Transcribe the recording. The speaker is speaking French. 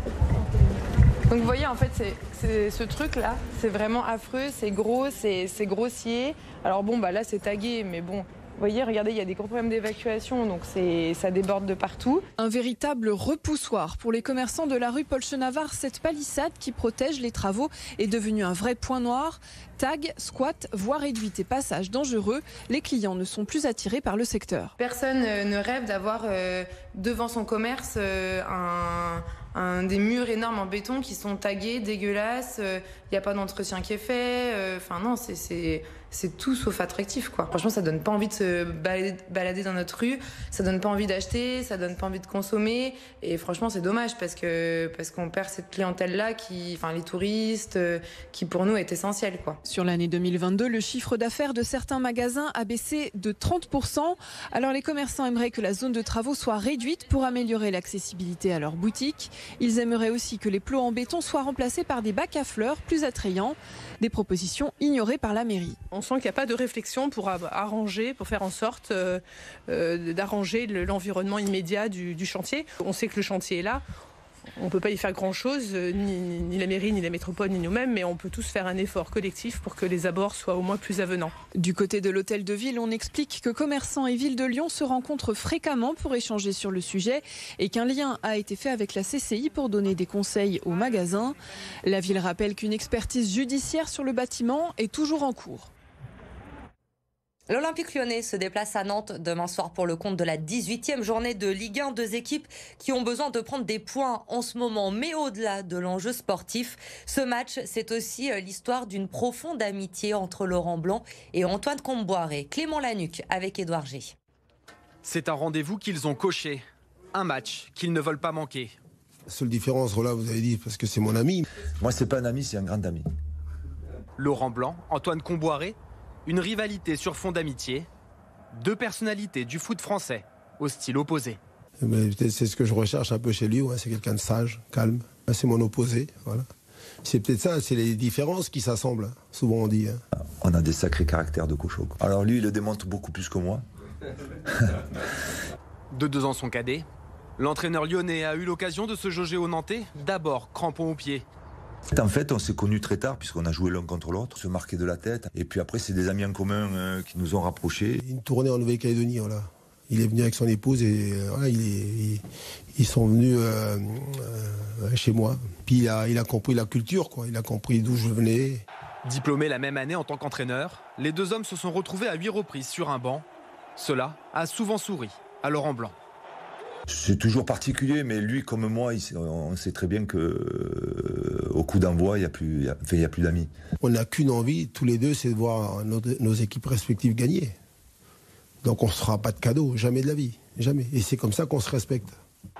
Donc vous voyez, en fait, c'est ce truc-là, c'est vraiment affreux, c'est gros, c'est grossier. Alors bon, bah là, c'est tagué, mais bon, vous voyez, regardez, il y a des gros problèmes d'évacuation, donc ça déborde de partout. Un véritable repoussoir pour les commerçants de la rue Paul Chenavard. Cette palissade qui protège les travaux est devenue un vrai point noir. Tag, squat, voie réduite et passage dangereux, les clients ne sont plus attirés par le secteur. Personne euh, ne rêve d'avoir euh, devant son commerce euh, un, des murs énormes en béton qui sont tagués, dégueulasses, il n'y a pas d'entretien qui est fait. Enfin non, c'est tout sauf attractif quoi. Franchement, ça donne pas envie de se balader, dans notre rue, ça donne pas envie d'acheter, ça donne pas envie de consommer et franchement, c'est dommage parce que parce qu'on perd cette clientèle là qui enfin les touristes euh, qui pour nous est essentielle quoi. Sur l'année 2022, le chiffre d'affaires de certains magasins a baissé de 30 Alors les commerçants aimeraient que la zone de travaux soit réduite pour améliorer l'accessibilité à leurs boutiques. Ils aimeraient aussi que les plots en béton soient remplacés par des bacs à fleurs plus attrayants, des propositions ignorées par la mairie on sent qu'il n'y a pas de réflexion pour arranger, pour faire en sorte euh, euh, d'arranger l'environnement immédiat du, chantier. On sait que le chantier est là. On ne peut pas y faire grand-chose, euh, ni, la mairie, ni la métropole, ni nous-mêmes, mais on peut tous faire un effort collectif pour que les abords soient au moins plus avenants. Du côté de l'hôtel de ville, on explique que commerçants et ville de Lyon se rencontrent fréquemment pour échanger sur le sujet et qu'un lien a été fait avec la CCI pour donner des conseils aux magasins. La ville rappelle qu'une expertise judiciaire sur le bâtiment est toujours en cours. L'Olympique lyonnais se déplace à Nantes demain soir pour le compte de la 18e journée de Ligue 1. Deux équipes qui ont besoin de prendre des points en ce moment, mais au-delà de l'enjeu sportif, ce match, c'est aussi euh, l'histoire d'une profonde amitié entre Laurent Blanc et Antoine Comboiré. Clément Lanuc avec Édouard G. C'est un rendez-vous qu'ils ont coché. Un match qu'ils ne veulent pas manquer. La seule différence, là, vous avez dit, parce que c'est mon ami. Moi, c'est pas un ami, c'est un grand ami. Laurent Blanc, Antoine Comboiré, une rivalité sur fond d'amitié, deux personnalités du foot français au style opposé. C'est ce que je recherche un peu chez lui, c'est quelqu'un de sage, calme. C'est mon opposé, voilà. C'est peut-être ça, c'est les différences qui s'assemblent, souvent on dit. Hein. On a des sacrés caractères de cochon. Alors lui, il le démontre beaucoup plus que moi. de deux ans son cadet, l'entraîneur lyonnais a eu l'occasion de se jauger au Nantais, d'abord crampon au pied, en fait, on s'est connus très tard puisqu'on a joué l'un contre l'autre, se marquer de la tête. Et puis après, c'est des amis en commun euh, qui nous ont rapprochés. Une tournée en Nouvelle-Calédonie, voilà. Il est venu avec son épouse et euh, ils sont venus euh, chez moi. Puis il a, il a compris la culture, quoi. Il a compris d'où je venais. Diplômé la même année en tant qu'entraîneur, les deux hommes se sont retrouvés à huit reprises sur un banc. Cela a souvent souri à Laurent Blanc. C'est toujours particulier, mais lui comme moi, on sait très bien que euh, au coup d'envoi, il n'y a plus, a plus d'amis. On n'a qu'une envie, tous les deux, c'est de voir nos, équipes respectives gagner. Donc on ne se fera pas de cadeau, jamais de la vie, jamais. Et c'est comme ça qu'on se respecte.